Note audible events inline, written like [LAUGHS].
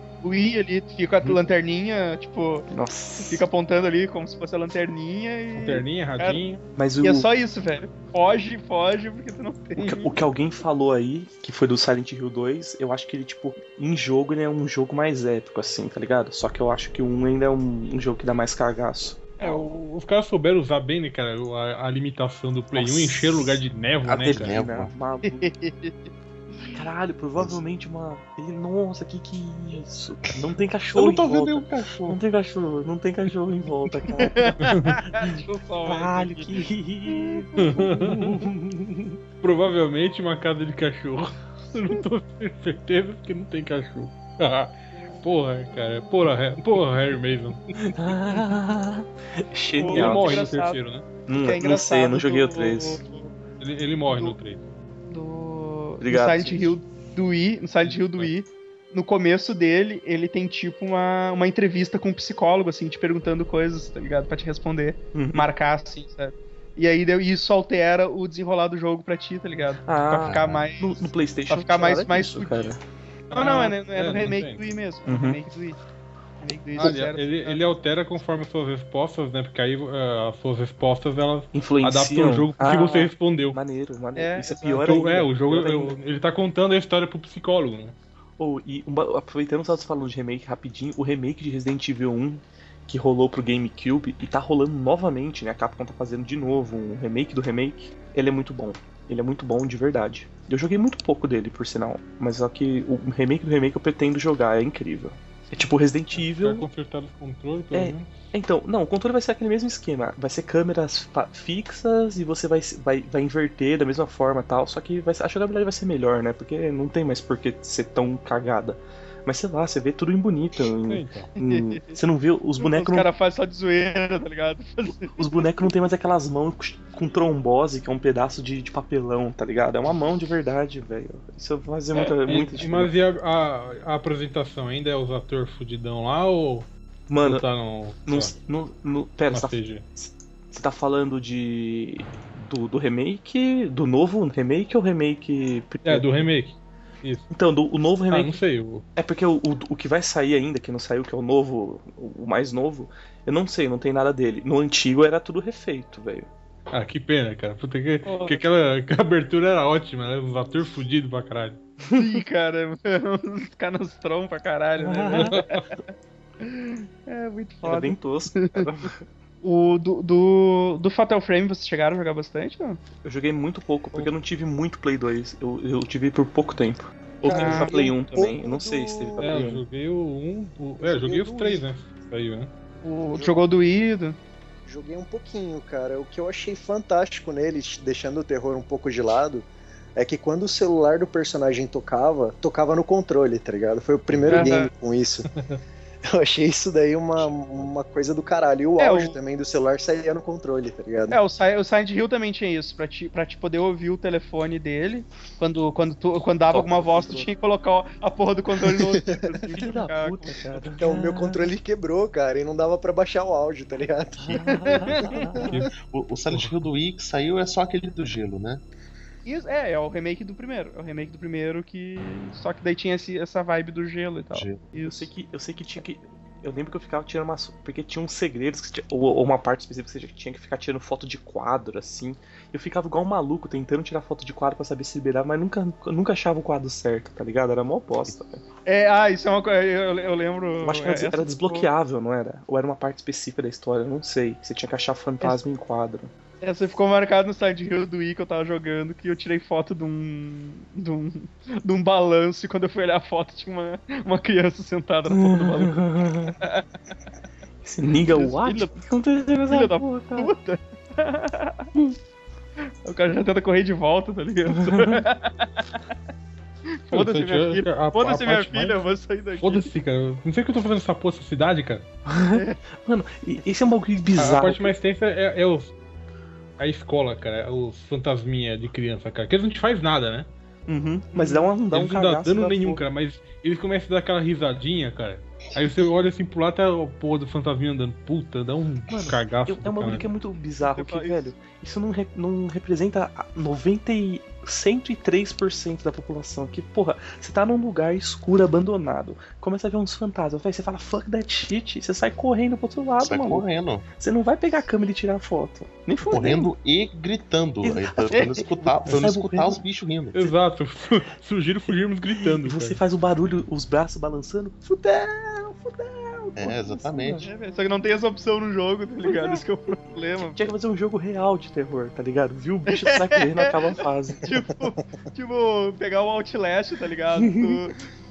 O I ali fica com a Uhum. lanterninha, tipo, Nossa. fica apontando ali como se fosse a lanterninha e. Lanterninha, radinho. Mas o, E é só isso, velho. Foge, foge, porque tu não tem. o, que, o que alguém falou aí, que foi do Silent Hill 2, eu acho que ele, tipo, em jogo ele é um jogo mais épico, assim, tá ligado? Só que eu acho que o 1 ainda é um, um jogo que dá mais cagaço. É, o- os caras souberam usar bem, né, cara, o- a, a limitação do Play 1 Nossa. encher o lugar de névoa, A né, TV. cara? É, mano. maluco. Caralho, provavelmente uma. Ele, nossa, que que é isso? Não tem Eu cachorro não tô em vendo volta. nenhum cachorro. Não tem cachorro, não tem cachorro em volta, cara. [LAUGHS] Deixa eu só olhar Caralho, aqui. que. [LAUGHS] Provavelmente uma casa de cachorro. [LAUGHS] Eu não tô com certeza que não tem cachorro. [LAUGHS] porra, cara. Porra, Harry- porra Harry Mason. Ah, Ele Legal. Genial. morre no Engraçado. terceiro, né? Não, Que é não sei, eu engraçado não joguei o do- 3. Ele, ele morre no 3. do, do Obrigado, Silent gente. É. Hill do I, no Silent Hill do I, no começo dele, ele tem tipo uma, uma entrevista com um psicólogo, assim, te perguntando coisas, tá ligado? Pra te responder, Uhum. Hum. marcar, assim, sabe? E aí deu- isso altera o desenrolar do jogo pra ti, tá ligado? pra Ah, ficar mais. no, no PlayStation. pra ficar mais- nada mais disso, cara. Não, não, é, no- é no Ah, não remake tem. do I mesmo. é Uhum. No remake do I. Remake do I, Ah, ele, altera- ele- ele altera conforme as suas respostas, né? Porque aí eh, as suas respostas elas Influencia. adaptam o um jogo pro que Ah, você respondeu. Maneiro, maneiro. É, Isso é exato. pior Então, ainda. é, o jogo pior eu- ainda. ele tá contando a história pro psicólogo, né? Oh, e um ba- aproveitando só você falando de remake rapidinho, o remake de Resident Evil 1 que rolou pro GameCube e tá rolando novamente, né? A Capcom tá fazendo de novo um remake do remake. Ele é muito bom. Ele é muito bom de verdade. Eu joguei muito pouco dele, por sinal. Mas só que o remake do remake eu pretendo jogar, é incrível. É tipo Resident Pra Evil. consertar o controle, pelo É. menos. Então, não, o controle vai ser aquele mesmo esquema. Vai ser câmeras fa- fixas e você vai, se- vai, vai inverter da mesma forma e tal. Só que vai, ser- a jogabilidade vai ser melhor, né? Porque não tem mais por que ser tão cagada. Mas sei lá, você vê tudo em bonito. É, em- então. [LAUGHS] em- você não vê os bonecos. Os Não, caras fazem só de zoeira, tá ligado? os bonecos não tem mais aquelas mãos com trombose, que é um pedaço de, de papelão, tá ligado? É uma mão de verdade, velho. Isso vai fazer muita, É, muita mas diferença. e a, a- a apresentação ainda é os atores fudidão lá ou Mano, tá no, não. sei não- não- lá, pera, na você tá CG? Você tá falando de. Do, do remake? Do novo remake ou remake. É, do remake. Isso. Então, do, o novo Ah, não remake. sei. o- É porque o, o, o que vai sair ainda, que não saiu, que é o novo, o mais novo, eu não sei, não tem nada dele. No antigo era tudo refeito, velho. Ah, que pena, cara. Puta que, Porra. porque aquela, aquela abertura era ótima, né? Os atores fudidos pra caralho. Sim, cara. [LAUGHS] Os canastrão pra caralho, né? [LAUGHS] É muito Era foda. bem tosco. [LAUGHS] O do, do, do Fatal Frame vocês chegaram a jogar bastante? Não? Eu joguei muito pouco, porque eu não tive muito Play 2. Eu, eu tive por pouco tempo. Ou teve pra Play 1 também. Eu não sei se teve pra É, Play eu 1. joguei o 1. Um, o- é, eu joguei os três, né? Saiu, né? O, tu jogou do Ido. Joguei um pouquinho, cara. O que eu achei fantástico nele, deixando o terror um pouco de lado, é que quando o celular do personagem tocava, tocava no controle, tá ligado? Foi o primeiro Aham. [LAUGHS] game com isso. Eu achei isso daí uma, uma coisa do caralho. E o É, áudio o- também do celular saía no controle, tá ligado? É, o, Si- o Silent Hill também tinha isso, pra te, pra te poder ouvir o telefone dele. Quando, quando, tu- quando dava Toca alguma no voz, tu controle. tinha que colocar a porra do controle no [LAUGHS] outro. assim, Filho pra da ficar- puta, cara. Então, o meu [LAUGHS] controle quebrou, cara, e não dava pra baixar o áudio, tá ligado? O, o Silent Hill do Wii que saiu é só aquele do gelo, né? Isso, é, é o remake do primeiro. É o remake do primeiro que. Só que daí tinha esse- essa vibe do gelo e tal. Gelo. Isso. Eu sei que, eu sei que tinha que. Eu lembro que eu ficava tirando umas. Porque tinha uns segredos, que tinha- ou, ou uma parte específica que você tinha que ficar tirando foto de quadro, assim. Eu ficava igual um maluco tentando tirar foto de quadro pra saber se liberar, mas nunca, nunca achava o quadro certo, tá ligado? Era mó bosta. velho. É, ah, isso é uma coisa. Eu, eu lembro. é, Eu acho que era, essa era do- desbloqueável, não era? Ou era uma parte específica da história, eu não sei. Você tinha que achar fantasma [LAUGHS] em quadro. Essa É, ficou marcada no Silent Hill do Wii que eu tava jogando, que eu tirei foto de um. de um, de um balanço e quando eu fui olhar a foto tinha uma, uma criança sentada na porra do balanço. [LAUGHS] Esse nigga Filho what? da- O que aconteceu nessa filho da porra, cara? Puta! [LAUGHS] o cara já tenta correr de volta, tá ligado? Foda-se minha filha. A- a Foda-se minha parte mais- filha, eu vou sair daqui. Foda-se, cara. Eu Não sei o que eu tô fazendo essa porra, essa cidade, cara. Mano, e- esse é um bagulho A, a bizarro. parte mais tensa é, é os. A escola, cara. É Os fantasminha de criança, cara. Que eles não te fazem nada, né? Uhum. Mas dá um, dá um eles não dá cagaço dano da nenhum, porra. cara. Mas eles começam a dar aquela risadinha, cara. Aí você olha assim pro lado, tá o porra do fantasminha andando. Puta, dá um Mano, cagaço. Eu- é um do bagulho caralho. que é muito bizarro, Você que, fala isso. velho, isso não, re- não representa a 90 e 103% da população. Que, porra, você tá num lugar escuro, abandonado, começa a ver uns fantasmas, velho, você fala, fuck that shit, você sai correndo pro outro lado, Sai mano. correndo. Tá Você não vai pegar a câmera e tirar foto. Nem fodendo. Correndo e gritando. Exato. Aí, pra, pra não escutar, pra não Sai escutar correndo. os bichos rindo. Exato. [LAUGHS] Sugiro fugirmos gritando. E você cara. faz o barulho, os braços balançando, fudeu, fudeu. É, né? exatamente. É, velho, só que não tem essa opção no jogo, tá ligado? Isso que é o problema. Tinha que fazer um jogo real de terror, tá ligado? Viu o bicho sai correndo, acaba a fase. [LAUGHS] tipo, tipo, pegar o Outlast, tá ligado? Tu-